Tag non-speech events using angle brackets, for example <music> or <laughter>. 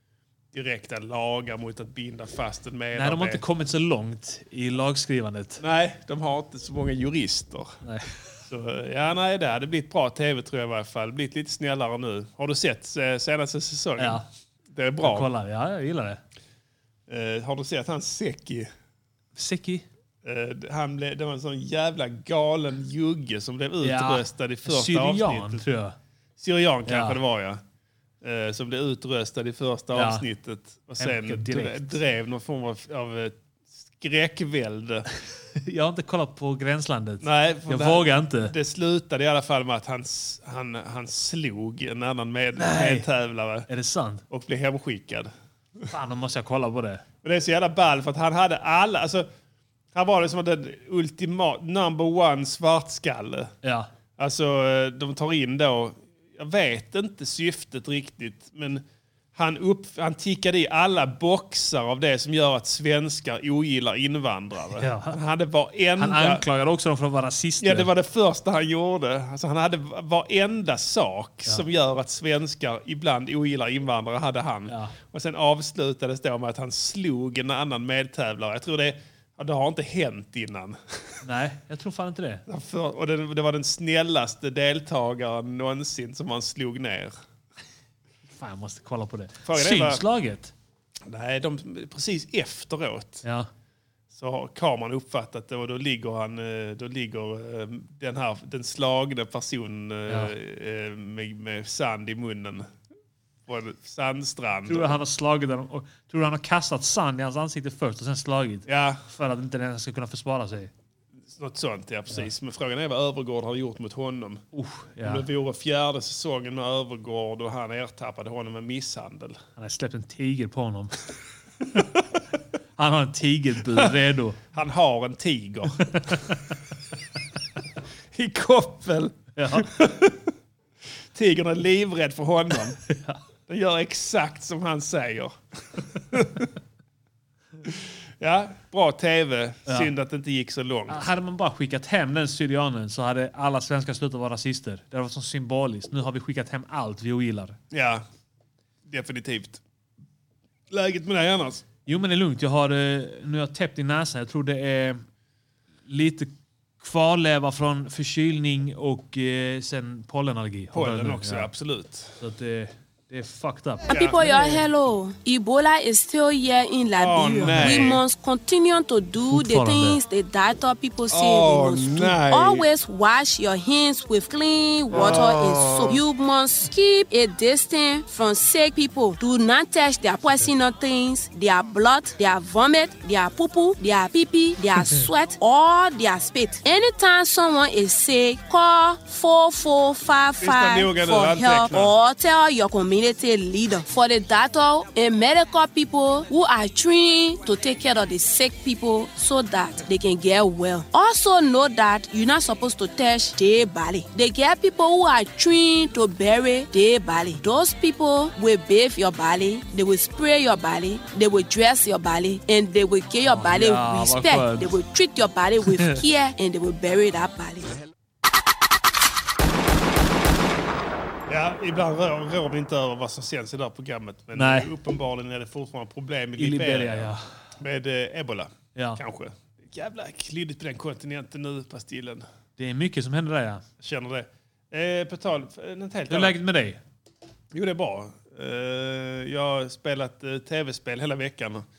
direkta lagar mot att binda fast en medarbetare. Nej, de har inte kommit så långt i lagskrivandet. Nej, de har inte så många jurister. Nej. Så, eh, ja, nej, det hade blivit bra tv tror jag i varje fall. Blivit lite snällare nu. Har du sett eh, senaste säsongen? Ja, Det är bra. kolla. Ja, jag gillar det. Eh, har du sett han Seki? Seki. Eh, han blev, det var en sån jävla galen jugge som blev utröstad i första Syrian, avsnittet. tror jag. Syrian kanske Ja. det var ja. Eh, som blev utröstad i första Ja. avsnittet. Och sen Hämtad dre- direkt. drev någon form av, av eh, <laughs> skräckvälde. Jag har inte kollat på Gränslandet. Nej, för jag det- vågar inte. Det slutade i alla fall med att han, s- han, han slog en annan med, Nej. medtävlare Är det sant? och blev hemskickad. Fan, då måste jag kolla på det. Men det är så jävla ball för att han hade alla... Alltså, han var liksom den ultimata, number one svartskalle. Ja. Alltså eh, de tar in då, jag vet inte syftet riktigt, men han, upp, han tickade i alla boxar av det som gör att svenskar ogillar invandrare. Ja. Han hade varenda... Han anklagade också dem för att vara rasister. Ja, det var det första han gjorde. Alltså, han hade va- varenda sak som gör att svenskar ibland ogillar invandrare, hade han. Ja. Och sen avslutades det med att han slog en annan medtävlare. Jag tror det, ja, det har inte hänt innan. <laughs> Nej, jag tror fan inte det. Han För, och det, det var den snällaste deltagaren någonsin som han slog ner. Fan, jag måste kolla på det. Frågan är vad- Syns laget? Nej, de, precis efteråt Ja. så har kameran uppfattat det och då ligger, han, eh, då ligger eh, den, här, den slagne personen eh, Ja. eh, med, med sand i munnen på en sandstrand. Tror du han har slagit dem och, Tror du han har kastat sand i hans ansikte först och sen slagit? Ja, För att inte den ska kunna försvara sig? något sånt. Ja, precis. Men frågan är vad Övergård har gjort mot honom. Usch, Om ja. det vore fjärde säsongen med Övergård och han ertappade honom med misshandel. Han har släppt en tiger på honom. <laughs> han har en tigerbur redo. Han har en tiger. <laughs> I koppel. Ja. <laughs> Tigern är livrädd för honom. Den gör exakt som han säger. <laughs> ja, bra tv. Synd att det inte gick så långt. Hade man bara skickat hem den syrianen så hade alla svenskar slutat vara rasister. Det var så symboliskt. Nu har vi skickat hem allt vi ogillar. Ja, definitivt. Läget med dig annars? Jo men det är lugnt. Jag har, eh, nu har jag täppt i näsan. Jag tror det är lite kvarleva från förkylning och eh, sen pollenallergi. Har jag Pollen nu, också, ja. absolut. Så att det, det är fucked up. People, your hello. Ebola is still here in Liberia. nay. we must continue to do the Follow them. things the doctor people say we Oh, must nay. do. Always wash your hands with clean water and soap. You must keep a distance from sick people. Do not touch their poisonous things, their blood, their vomit, their poo poo, their pee pee, their sweat, or their spit. Anytime someone is sick, call 4455 noga nu, for help anteckna. or or tell your community leader for the doctor and medical people who are trained to take care of the sick people so that they can get well. Also know that you're not supposed to touch their body. They get people who are trained to bury their body. Those people will bathe your body, they will spray your body, they will dress your body, and they will give your body Oh, yeah, my friend. respect. They will treat your body <laughs> with care and they will bury that body. Ja, ibland rår, rår vi inte över vad som sänds i det här programmet. Men Nej. uppenbarligen är det fortfarande problem i I Liberia. Liberia ja. Med eh, ebola, ja. kanske. Jävla klyddigt på den kontinenten nu, Pastillen. Det är mycket som händer där ja. Jag känner det. Eh, på tal... eh, Något helt Hur är annat. läget med dig? Jo, det är bra. Eh, jag har spelat eh, tv-spel hela veckan.